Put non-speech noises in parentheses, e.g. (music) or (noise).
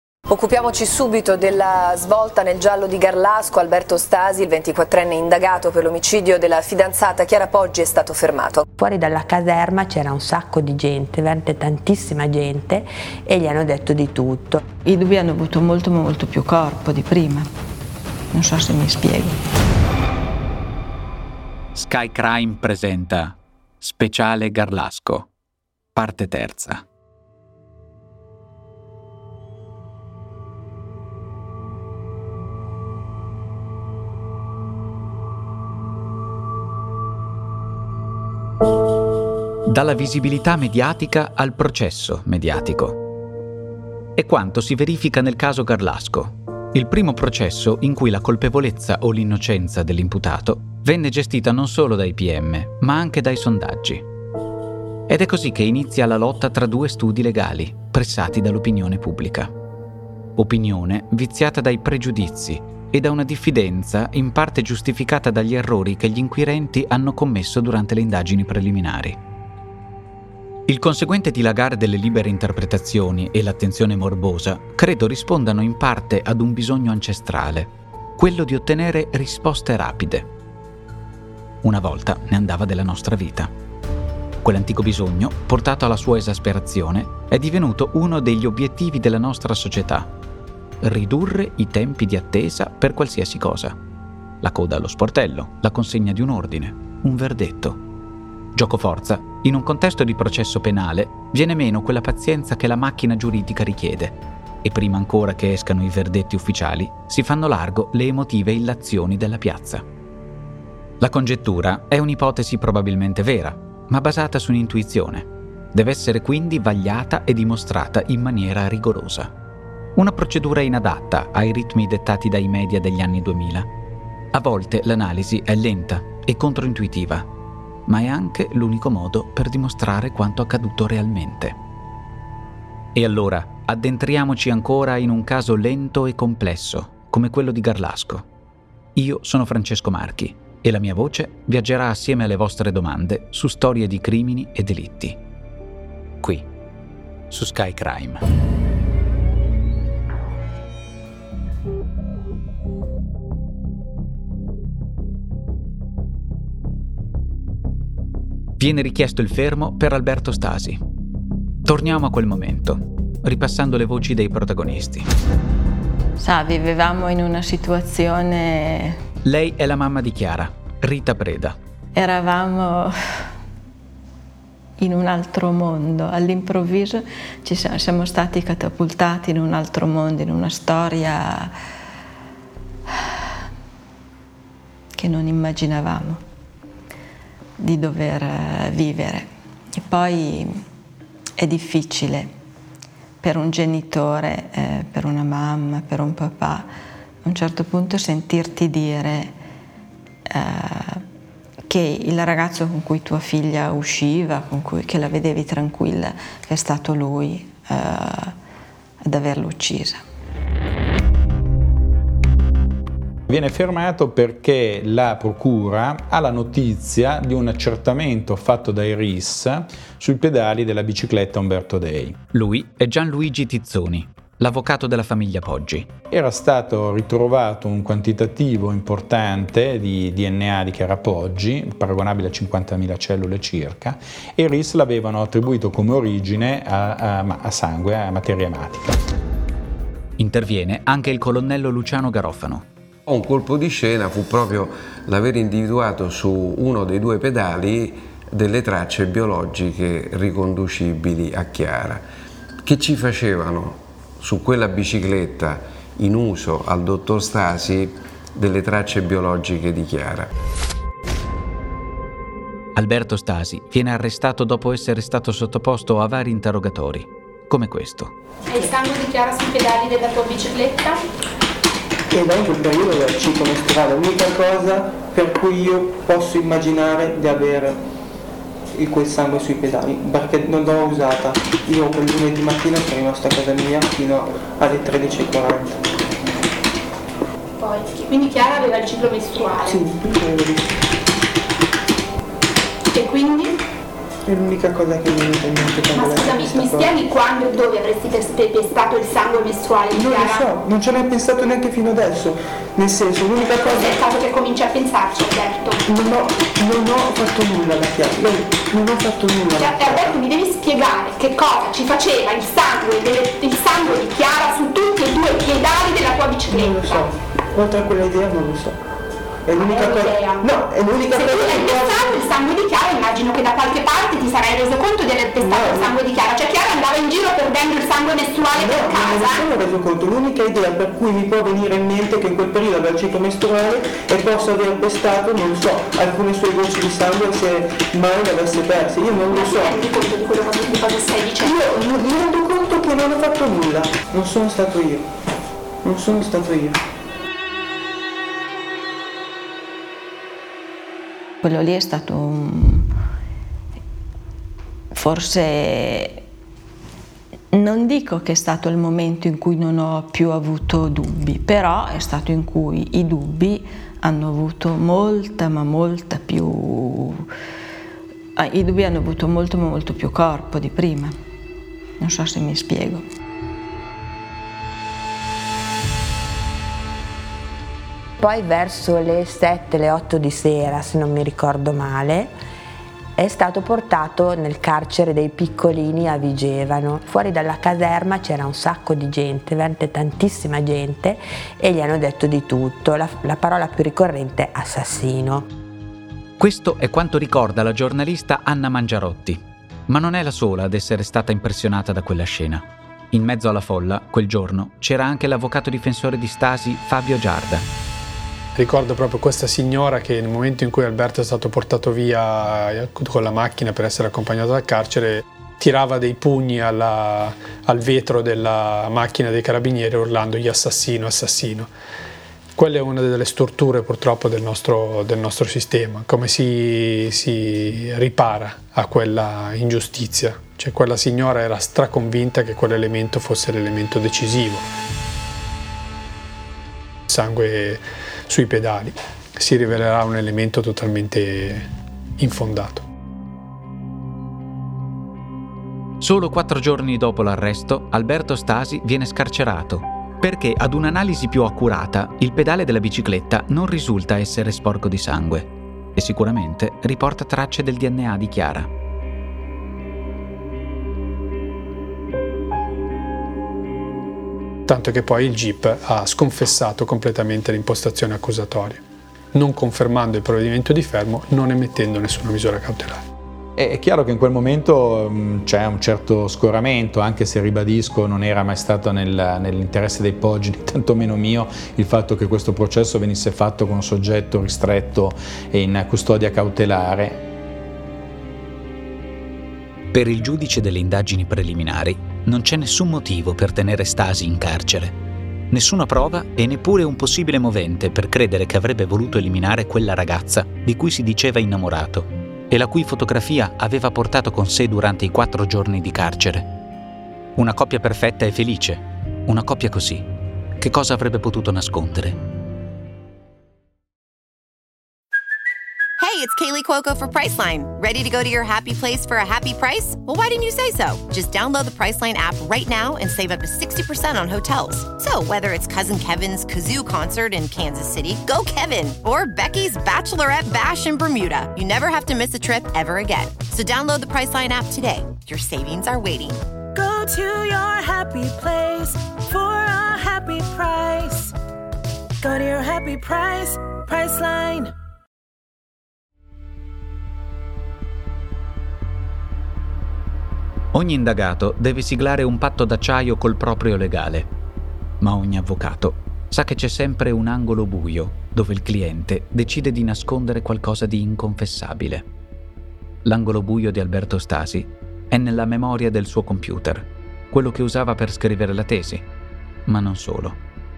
Occupiamoci subito della svolta nel giallo di Garlasco. Alberto Stasi, il 24enne indagato per l'omicidio della fidanzata Chiara Poggi, è stato fermato. Fuori dalla caserma c'era un sacco di gente, veramente tantissima gente, e gli hanno detto di tutto. I due hanno avuto molto molto più corpo di prima. Non so se mi spiego. Sky Crime presenta Speciale Garlasco, parte terza. Dalla visibilità mediatica al processo mediatico. È quanto si verifica nel caso Garlasco, il primo processo in cui la colpevolezza o l'innocenza dell'imputato venne gestita non solo dai PM, ma anche dai sondaggi. Ed è così che inizia la lotta tra due studi legali, pressati dall'opinione pubblica. Opinione viziata dai pregiudizi e da una diffidenza in parte giustificata dagli errori che gli inquirenti hanno commesso durante le indagini preliminari. Il conseguente dilagare delle libere interpretazioni e l'attenzione morbosa credo rispondano in parte ad un bisogno ancestrale, quello di ottenere risposte rapide. Una volta ne andava della nostra vita. Quell'antico bisogno, portato alla sua esasperazione, è divenuto uno degli obiettivi della nostra società. Ridurre i tempi di attesa per qualsiasi cosa. La coda allo sportello, la consegna di un ordine, un verdetto. Gioco forza, in un contesto di processo penale viene meno quella pazienza che la macchina giuridica richiede e prima ancora che escano i verdetti ufficiali si fanno largo le emotive illazioni della piazza. La congettura è un'ipotesi probabilmente vera, ma basata su un'intuizione. Deve essere quindi vagliata e dimostrata in maniera rigorosa. Una procedura inadatta ai ritmi dettati dai media degli anni 2000. A volte l'analisi è lenta e controintuitiva ma è anche l'unico modo per dimostrare quanto accaduto realmente. E allora addentriamoci ancora in un caso lento e complesso, come quello di Garlasco. Io sono Francesco Marchi e la mia voce viaggerà assieme alle vostre domande su storie di crimini e delitti. Qui, su Sky Crime. Viene richiesto il fermo per Alberto Stasi. Torniamo a quel momento, ripassando le voci dei protagonisti. Sa, vivevamo in una situazione... Lei è la mamma di Chiara, Rita Preda. Eravamo in un altro mondo, all'improvviso ci siamo, siamo stati catapultati in un altro mondo, in una storia che non immaginavamo di dover eh, vivere. E poi è difficile per un genitore, eh, per una mamma, per un papà, a un certo punto sentirti dire eh, che il ragazzo con cui tua figlia usciva, cui, che la vedevi tranquilla, è stato lui eh, ad averla uccisa. Viene fermato perché la procura ha la notizia di un accertamento fatto dai RIS sui pedali della bicicletta Umberto Dei. Lui è Gianluigi Tizzoni, l'avvocato della famiglia Poggi. Era stato ritrovato un quantitativo importante di DNA di Chiara Poggi, paragonabile a 50.000 cellule circa, e RIS l'avevano attribuito come origine a, a, a sangue, a materia ematica. Interviene anche il colonnello Luciano Garofano, un colpo di scena fu proprio l'aver individuato su uno dei due pedali delle tracce biologiche riconducibili a Chiara, che ci facevano su quella bicicletta in uso al dottor Stasi delle tracce biologiche di Chiara. Alberto Stasi viene arrestato dopo essere stato sottoposto a vari interrogatori. come questo. Hai il sangue di Chiara sui pedali della tua bicicletta? E da in quel periodo del ciclo mestruale, l'unica cosa per cui io posso immaginare di avere quel sangue sui pedali, perché non l'ho usata. Io quel lunedì mattina sono rimasto a casa mia fino alle 13.40. Poi, quindi Chiara aveva il ciclo mestruale. Sì, E quindi? È l'unica cosa che mi venuta in mente Ma scusami, mi spieghi quando e dove avresti pestato il sangue mestruale di Non Chiara? lo so, non ho mai pensato neanche fino adesso. Nel senso, l'unica cosa. È il caso che cominci a pensarci, Alberto. Non ho, non ho fatto nulla alla Chiara. Non ho fatto nulla. Cioè, Alberto, mi devi spiegare che cosa ci faceva il sangue, delle- il sangue di Chiara su tutti e due i pedali della tua bicicletta. Non lo so. Oltre a quella idea non lo so. È l'unica cosa. No, è l'unica Se tu cosa hai che posso. pestato il sangue di Chiara, immagino che da qualche parte ti sarai reso conto di aver pestato il sangue di Chiara. Cioè Chiara andava in giro perdendo il sangue mestruale No, per non me ne casa. sono reso conto. L'unica idea per cui mi può venire in mente che in quel periodo aveva il ciclo mestruale e posso aver pestato, non so, alcune sue gocce di sangue se mai le avesse perse. Io non Ma lo ti so. rendi conto di quello che- cosa stai dicendo? Io mi rendo conto che non ho fatto nulla. Non sono stato io. Non sono stato io. Quello lì è stato un... forse non dico che è stato il momento in cui non ho più avuto dubbi, però è stato in cui i dubbi hanno avuto molta ma molta più ah, i dubbi hanno avuto molto ma molto più corpo di prima. Non so se mi spiego. Poi verso le 7, le 8 di sera, se non mi ricordo male, è stato portato nel carcere dei piccolini a Vigevano. Fuori dalla caserma c'era un sacco di gente, veramente tantissima gente, e gli hanno detto di tutto. La, la parola più ricorrente è assassino. Questo è quanto ricorda la giornalista Anna Mangiarotti, ma non è la sola ad essere stata impressionata da quella scena. In mezzo alla folla, quel giorno, c'era anche l'avvocato difensore di Stasi Fabio Giarda. Ricordo proprio questa signora che nel momento in cui Alberto è stato portato via eh, con la macchina per essere accompagnato dal carcere, tirava dei pugni alla- al vetro della macchina dei carabinieri urlandogli assassino, assassino. Quella è una delle storture purtroppo del nostro, del nostro sistema, come si, si ripara a quella ingiustizia. Cioè quella signora era straconvinta che quell'elemento fosse l'elemento decisivo. Sangue sui pedali si rivelerà un elemento totalmente infondato. Solo quattro giorni dopo l'arresto, Alberto Stasi viene scarcerato perché ad un'analisi più accurata il pedale della bicicletta non risulta essere sporco di sangue e sicuramente riporta tracce del DNA di Chiara. Tanto che poi il GIP ha sconfessato completamente l'impostazione accusatoria, non confermando il provvedimento di fermo, non emettendo nessuna misura cautelare. È chiaro che in quel momento mh, c'è un certo scoramento, anche se ribadisco non era mai stato nel- nell'interesse dei Poggi, né (laughs) tantomeno mio, il fatto che questo processo venisse fatto con un soggetto ristretto e in custodia cautelare. Per il giudice delle indagini preliminari non c'è nessun motivo per tenere Stasi in carcere. Nessuna prova e neppure un possibile movente per credere che avrebbe voluto eliminare quella ragazza di cui si diceva innamorato e la cui fotografia aveva portato con sé durante i quattro giorni di carcere. Una coppia perfetta e felice. Una coppia così. Che cosa avrebbe potuto nascondere? Hey, it's Kaylee Cuoco for Priceline. Ready to go to your happy place for a happy price? Well, why didn't you say so? Just download the Priceline app right now and save up to 60% on hotels. So, whether it's Cousin Kevin's Kazoo concert in Kansas City, go Kevin, or Becky's Bachelorette Bash in Bermuda, you never have to miss a trip ever again. So, download the Priceline app today. Your savings are waiting. Go to your happy place for a happy price. Go to your happy price, Priceline. Ogni indagato deve siglare un patto d'acciaio col proprio legale, ma ogni avvocato sa che c'è sempre un angolo buio dove il cliente decide di nascondere qualcosa di inconfessabile. L'angolo buio di Alberto Stasi è nella memoria del suo computer, quello che usava per scrivere la tesi, ma non solo.